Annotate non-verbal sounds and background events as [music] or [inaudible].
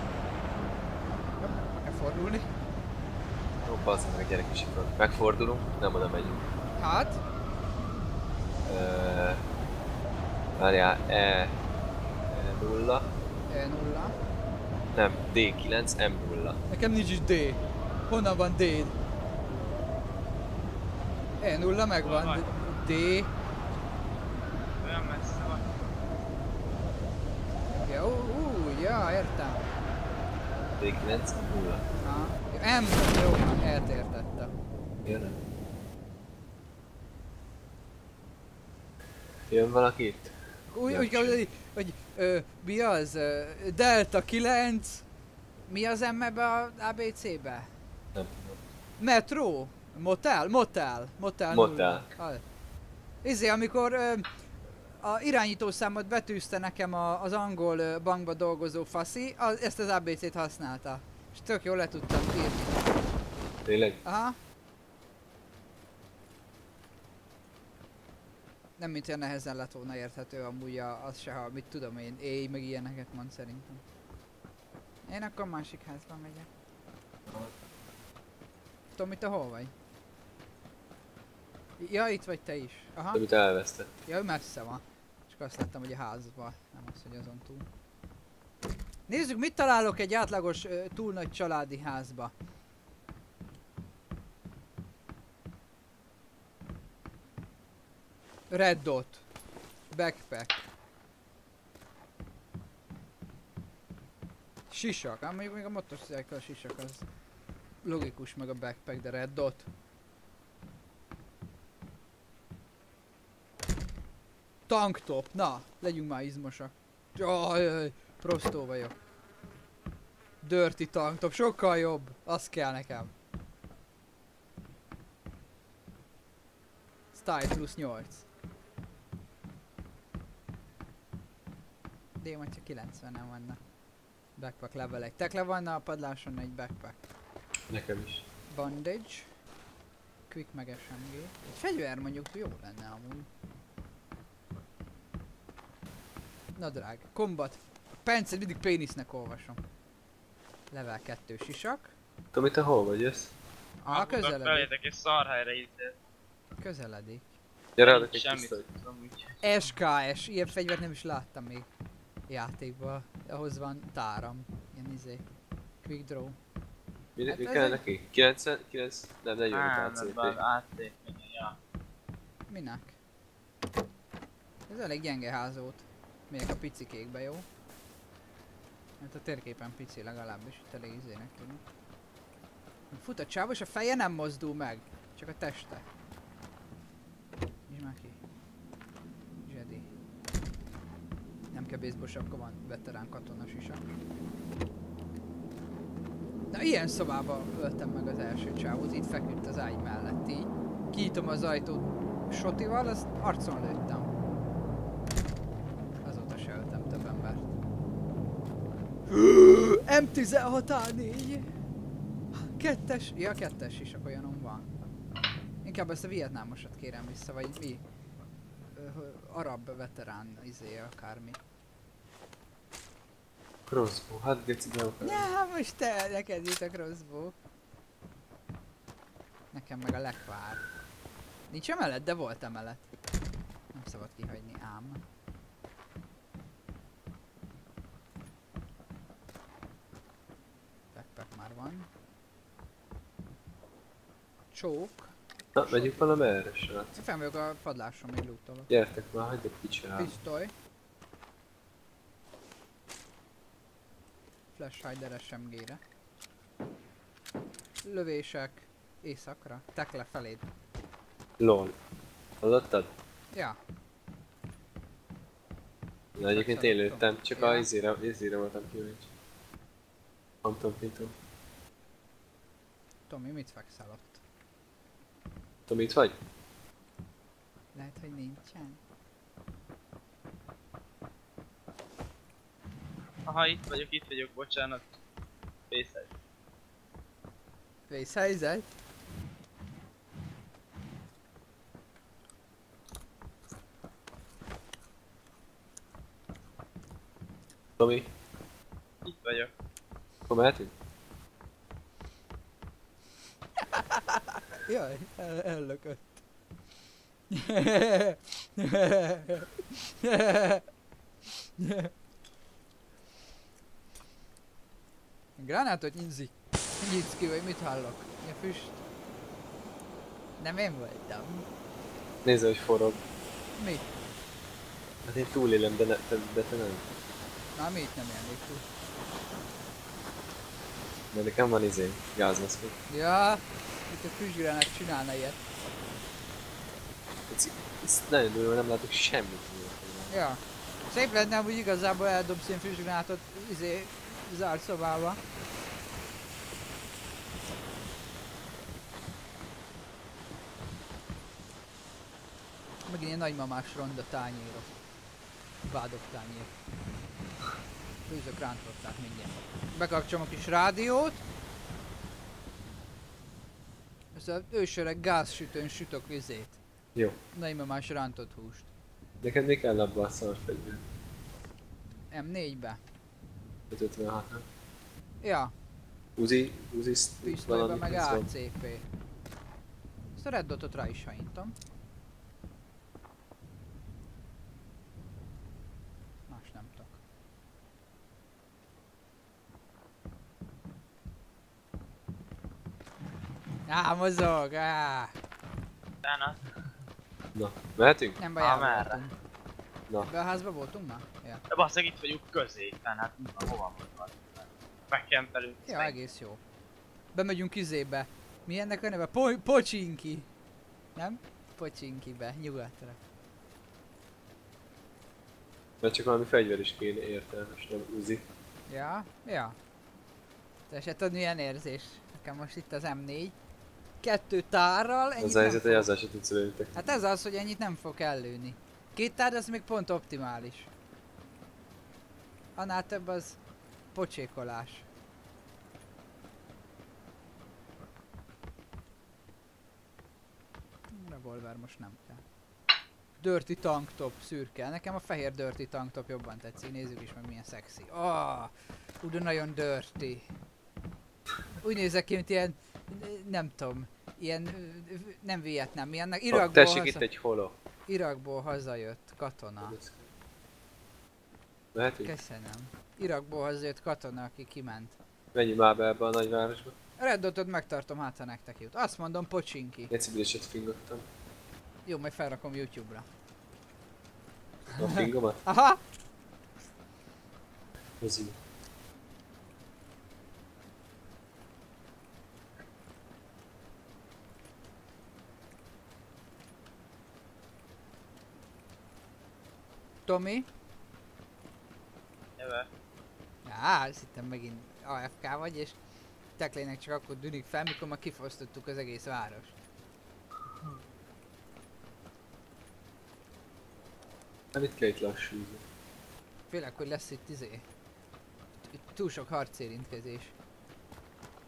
Meg kell fordulni. Bazd meg a gyerek is itt van. Megfordulunk, nem oda megyünk. Hát. Ö, Várjál, E, E0, E0. nem, D9, M0. Nekem nincs is D. Honnan van D? E0 Hol megvan. D. Olyan messze vagy. Ja, ú, ú, ja, értem. D9, M0. Ha. M, jó, már eltértettem. Jön? Jön valaki itt? Úgy, Nem úgy kell mondani, hogy ö, mi az? Ö, Delta 9. Mi az M ebbe a ABC-be? Nem tudom. Metro? Motel? Motel? Motel Motel. Izé, amikor ö, a irányítószámot betűzte nekem a, az angol bankba dolgozó faszi, az, ezt az ABC-t használta. És tök jól le tudtam írni. Tényleg? Aha. Nem mint olyan nehezen lett volna érthető amúgy a, az se, ha mit tudom én, éj meg ilyeneket mond szerintem. Én akkor másik házban megyek. Tomi, te hol vagy? Ja, itt vagy te is. Aha. Amit elvesztett. Ja, messze van. Csak azt láttam, hogy a házban, nem az, hogy azon túl. Nézzük, mit találok egy átlagos, túl nagy családi házba. Red dot. Backpack. Sisak, ám mondjuk még a motorcycle sisak az logikus meg a backpack, de red dot. Tanktop, na, legyünk már izmosak. Jaj, jaj, prostó vagyok. Dirty tanktop, sokkal jobb, az kell nekem. Style plusz 8. De majd csak 90 nem vannak. Backpack level 1. Tekle van a padláson egy backpack. Nekem is. Bandage. Quick meg SMG. Egy fegyver mondjuk jó lenne amúgy. Na drág. Combat. Pencil mindig pénisznek olvasom. Level 2 sisak. Tomi, te hol vagy, jössz? Ah, közeledik. Felétek és szarhelyre itt. Közeledik. Gyere, adok egy Semmit. SKS. Ilyen fegyvert nem is láttam még. Játékban. Ahhoz van táram. Ilyen izé. Quick draw. Mi, Hát mi kell egy- neki? 90, 9, nem, 45 Á, ACP. az ACP, ja. Minek? Ez elég gyenge házót. Még a picikékbe, jó? Hát a térképen pici legalábbis, itt elég izének tűnik. Fut a csáv, és a feje nem mozdul meg. Csak a teste. Nyisd már ki. Zsedi. Nem kell baseball sapka, van veterán katona sisa. Na ilyen szobába öltem meg az első csávót, itt feküdt az ágy mellett így. Kinyitom az ajtót sotival, azt arcon lőttem. Azóta se öltem több embert. M16 A4! Kettes, ja kettes is, akkor olyanom van. Inkább ezt a vietnámosat kérem vissza, vagy mi? Arab veterán, izé, akármi. Crossbow, hát geci akar. Ja, most te, neked jut a crossbow. Nekem meg a lekvár. Nincs emelet, de volt emelet. Nem szabad kihagyni, ám. Backpack már van. Csók. Na, megyünk valamerre, srác. Fenn vagyok a padláson, még lootolok. Gyertek már, hagyd egy picsával. Pisztoly. Flash hider SMG-re. Lövések éjszakra. Tekle feléd. LOL. Hallottad? Ja. Na egyébként én lőttem, csak a izére, izére voltam kíváncsi. Mit tudom. Tomi, mit fekszel ott? Tudom, itt vagy? Lehet, hogy nincsen. Aha, itt vagyok, itt vagyok, bocsánat. Vészes. Vészhelyzet? Tomi, Itt vagyok. akkor mehetünk? Jaj, el, ellökött. Gránátot nyitzi. Nyitsz ki, vagy mit hallok? Mi a füst? Nem én voltam. Nézd, hogy forog. Mi? Hát én túlélem, de, ne, te, de te nem. Na, mi itt nem élnék túl? De nekem van izé, gázmaszkot. Ja, itt a füstgránát csinálna ilyet. Ez, ez nagyon durva, nem látok semmit. Ja. Szép lenne, hogy igazából eldobsz ilyen füstgránátot izé, zárt szobába. Megint ilyen nagymamás ronda tányérok. Vádok tányér. Főzök rántottát mindjárt. Bekapcsolom a kis rádiót. Ezt a ősöreg gázsütőn sütök vizét. Jó. Nagymamás rántott húst. Neked mi kell abba a szarfegyver? M4-be. 556 nem? Ja, Uzi, Uzi, pisztolyba meg. ACP. Ezt a red dotot rá is hajintom. Más nem tudok. Á, mozog, á. Utána. Na, mehetünk? Nem baj, Á, el merre? voltunk. Na. Ebbe a házba voltunk már? Ja. De basszeg itt vagyunk közé, tehát hát hova van? Megkempelünk. Ja, egész jó. Bemegyünk izébe. Mi ennek a neve? Po Pocsinki. Nem? Pocsinkibe, nyugatra. Mert csak valami fegyver is kéne értelmes, nem Uzi. Ja, ja. Te se tudod milyen érzés. Nekem most itt az M4. Kettő tárral, Az a helyzet, hogy azzal se tudsz lőni. Hát ez az, hogy ennyit nem fog ellőni. Két tár az még pont optimális. Annál több az pocsékolás. Revolver most nem kell. Dirty tank top szürke. Nekem a fehér dirty tank top jobban tetszik. Nézzük is meg milyen szexi. Ah, oh, de nagyon dirty. Úgy nézek ki, mint ilyen, nem tudom, ilyen, nem Vietnám, ilyennek Oh, Irakból, tessék haza, itt egy holo. Irakból hazajött katona. Mehetünk? Köszönöm. Irakból hazajött katona, aki kiment. Menjünk már be ebbe a nagyvárosba. Red dotod megtartom, hát ha nektek jut. Azt mondom, pocsinki. Egy cibiliset fingottam. Jó, majd felrakom YouTube-ra. A fingomat? [laughs] Aha! Ez így. Tomi? Jövök. Á, azt hittem megint AFK vagy, és teklének csak akkor tűnik fel, mikor már kifosztottuk az egész város. Hát itt kell itt lassúzni. Félek, hogy lesz itt izé. Túl sok harcérintkezés.